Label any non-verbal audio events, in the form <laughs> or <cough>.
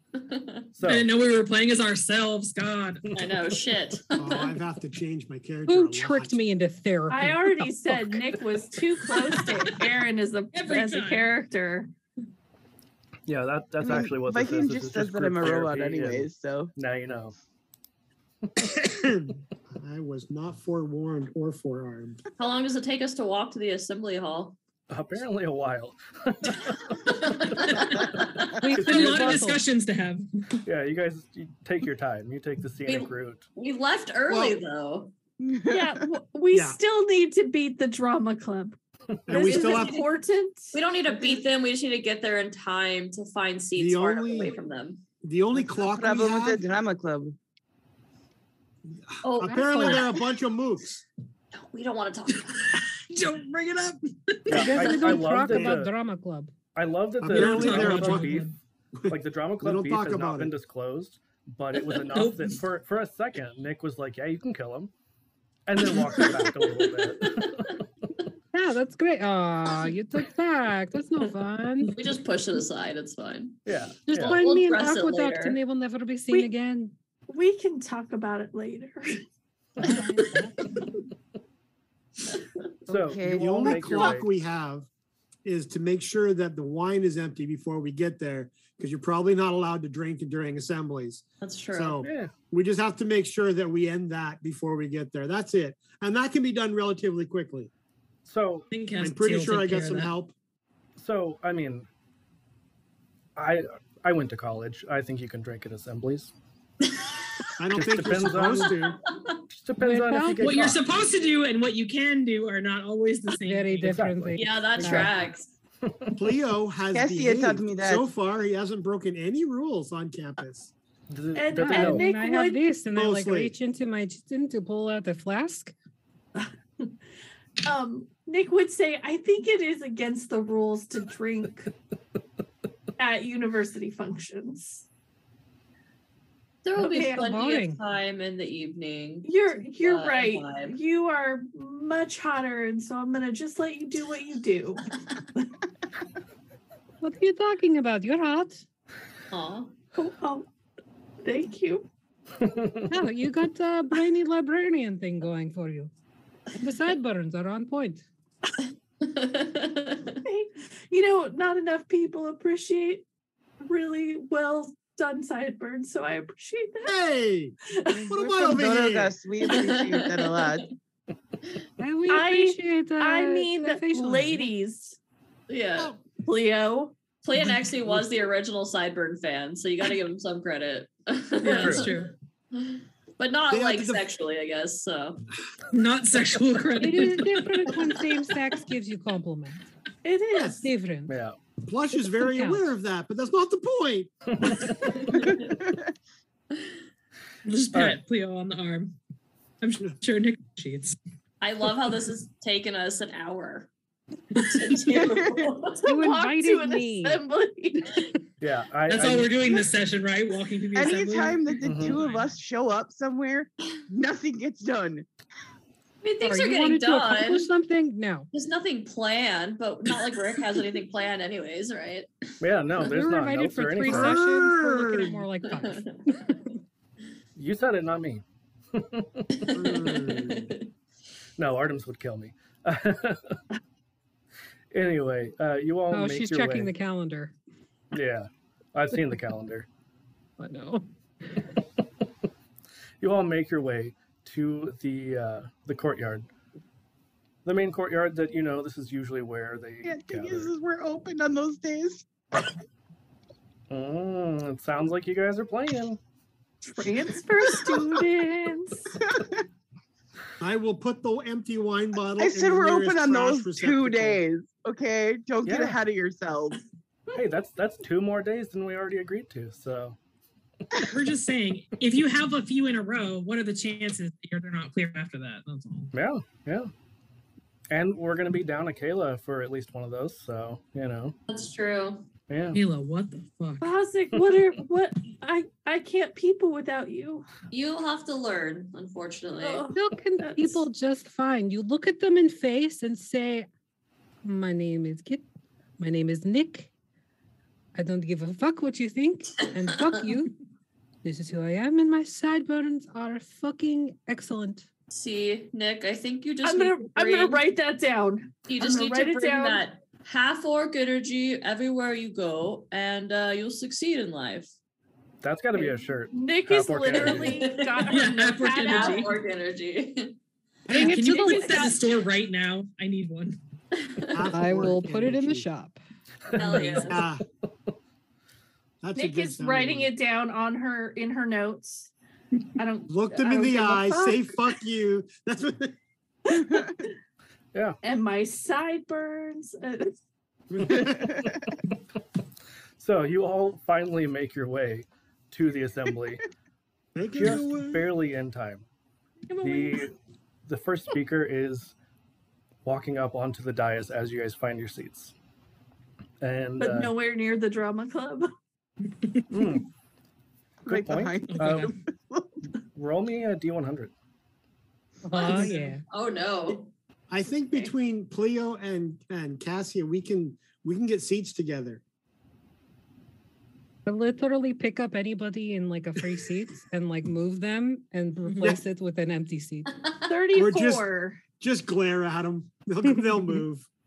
So I didn't know we were playing as ourselves. God. I know shit. <laughs> Oh, I have to change my character. a Who lot. tricked me into therapy? I already said Nick was too close <laughs> to Aaron as a Every as a time. character. yeah, that that's I mean, actually what this Viking is. This just is says that I'm a group robot, therapy, and anyways. So, Now you know. <laughs> I was not forewarned or forearmed. How long does it take us to walk to the <laughs> assembly hall? <laughs> Apparently, a while. We A couldn't lot of buckle. discussions to have. Yeah, you guys you take your time. You take the scenic route. we left early though. <laughs> <laughs> Yeah, w- we Yeah. still need to beat the drama club. And we This still is have important. We don't need to beat them. We just need to get there in time to find seats The far enough only- away from them. the only What's the clock we problem with have. the drama club. Oh, Apparently, there are a bunch of mooks. we don't want <laughs> to talk. About it. Don't bring it up. Yeah, You guys I, we I uh, don't love talk that. about the, drama club. I love that the Apparently drama there are club bu- <laughs> beef, like the drama club don't beef, talk has about not been it. disclosed. But <laughs> it was enough Nope. that for for a second, Nick was like, "Yeah, you can kill him," and then walked it back a little <laughs> bit. Yeah, that's great. Aw, you took back. That's no fun. <laughs> We just push it aside. It's fine. yeah, Just yeah. find We'll me an address it aqueduct later. and they will never be seen We- <laughs> again. We can talk about it <laughs> later. So Okay. you The all only make your clock way- we have is to make sure that the wine is empty before we get there, because you're probably not allowed to drink during assemblies. That's true. So Yeah, we just have to make sure that we end that before we get there. That's it, and that can be done relatively quickly. so I think I'm Castiel pretty will sure I take got care of some that. help. so I mean, I I went to college. I think you can drink at assemblies. I don't Just think you're depends on- supposed to. Just depends Well, on if you get What you're caught. supposed to do and what you can do are not always the same. Very thing. different Exactly. thing. yeah, that Yeah. tracks. Cleo has Cassia taught behaved. me that. So far, he hasn't broken any rules on campus. Does it- And- does it and help? And Nick I have would- this, and I like Mostly. reach into my chin to pull out a flask. Um, Nick would say, I think it is against the rules to drink at university functions. There will be Okay, plenty boring. of time in the evening. You're you're uh, right. vibe. You are much hotter, and so I'm gonna just let you do what you <laughs> do. What are you talking about? You're hot. Aw. <laughs> Oh, oh, thank you. No, you got a brainy librarian thing going for you. And the sideburns are on point. You know, not enough people appreciate really well done sideburns, so I appreciate that. Hey, what We're am I from over here? Dorogas. We appreciate that a lot. <laughs> And we I- appreciate. Uh, I mean, the facial hair. ladies, Oh. yeah. Leo. Clayton actually was the original Sideburn fan, so you got to give him some credit. Yeah, that's true. <laughs> But not They had like to def- sexually, I guess. So Not sexual It is credit. different when same sex gives you compliment. It is. It's different. <laughs> Yeah. Plush is very Yeah. aware of that, but that's not the point. Just All pat Cleo on the arm. I'm sure Nick appreciates. I love how this has taken us an <laughs> hour. <laughs> to do. You Walk to invited an me. assembly. Yeah. I, That's I, all we're doing this session, right? Walking to the assembly. Anytime that the Mhm. two of us show up somewhere, <laughs> nothing gets I done. mean, things Sorry, you are getting wanted to done. accomplish something? No. There's nothing planned, but not like Rick has anything <laughs> planned, anyways, right? yeah. No, We there's were not invited notes or for three anything. sessions. sessions. We're looking Burn. at more like five. <laughs> You said it, not me. Mm. No, Artemis would kill me. <laughs> anyway, uh, you all. Oh, make she's your checking way. the calendar. <laughs> Yeah, I've seen the calendar. I know. You all make your way to the uh, the courtyard, the main courtyard that you know. This is usually where they Yeah, thing is, gather. is we're open on those days. Mm, it sounds like you guys are playing. Transfer students. <laughs> I will put the empty wine bottle. I in said the we're nearest open on trash those receptacle. two days. Okay, don't get Yeah. ahead of yourselves. Hey, that's that's two more days than we already agreed to. So We're just saying, if you have a few in a row, what are the chances that you're- they're not clear after that? That's all. yeah, yeah. and we're gonna be down a Kayla for at least one of those. So you know, That's true. yeah. Mila, what the fuck? Bosnick, what are what I I can't people without you. You'll have to learn, unfortunately. Ugh. Still can That's- people just fine. You look at them in face and say, "My name is Kit. My name is Nick. I don't give a fuck what you think, and fuck <laughs> you. This is who I am, and my sideburns are fucking excellent." See, Nick, I think you just I'm gonna need to I'm gonna bring- write that down. You I'm just gonna need write to it bring down. that half orc energy everywhere you go, and uh, you'll succeed in life. That's got to be a shirt. Nick Half has orc <laughs> literally <laughs> got her Yeah, half orc notepad out. Half orc energy. Bring Yeah, it can to you the make this at the west. store right now? I need one. I will put it in the shop. Hell yeah. <laughs> Ah. That's a Nick good is sounding writing one. it down on her in her notes. I don't Look I them in don't the give a eye, fuck. say fuck you. That's what and my sideburns. Uh, So you all finally make your way to the <laughs> assembly, Make it just away. barely in time. I'm away. the the first speaker is walking up onto the dais as you guys find your seats and but uh, nowhere near the <laughs> drama club. <laughs> mm, Good right point. behind Oh, Um, God. roll me a d100 Oh yeah. Oh no. I think Okay. between Pleo and and Cassia, we can we can get seats together. I literally pick up anybody in like a free seat and like move them and replace it with an empty seat. Thirty-four. Just glare at them. They'll <laughs> they'll move.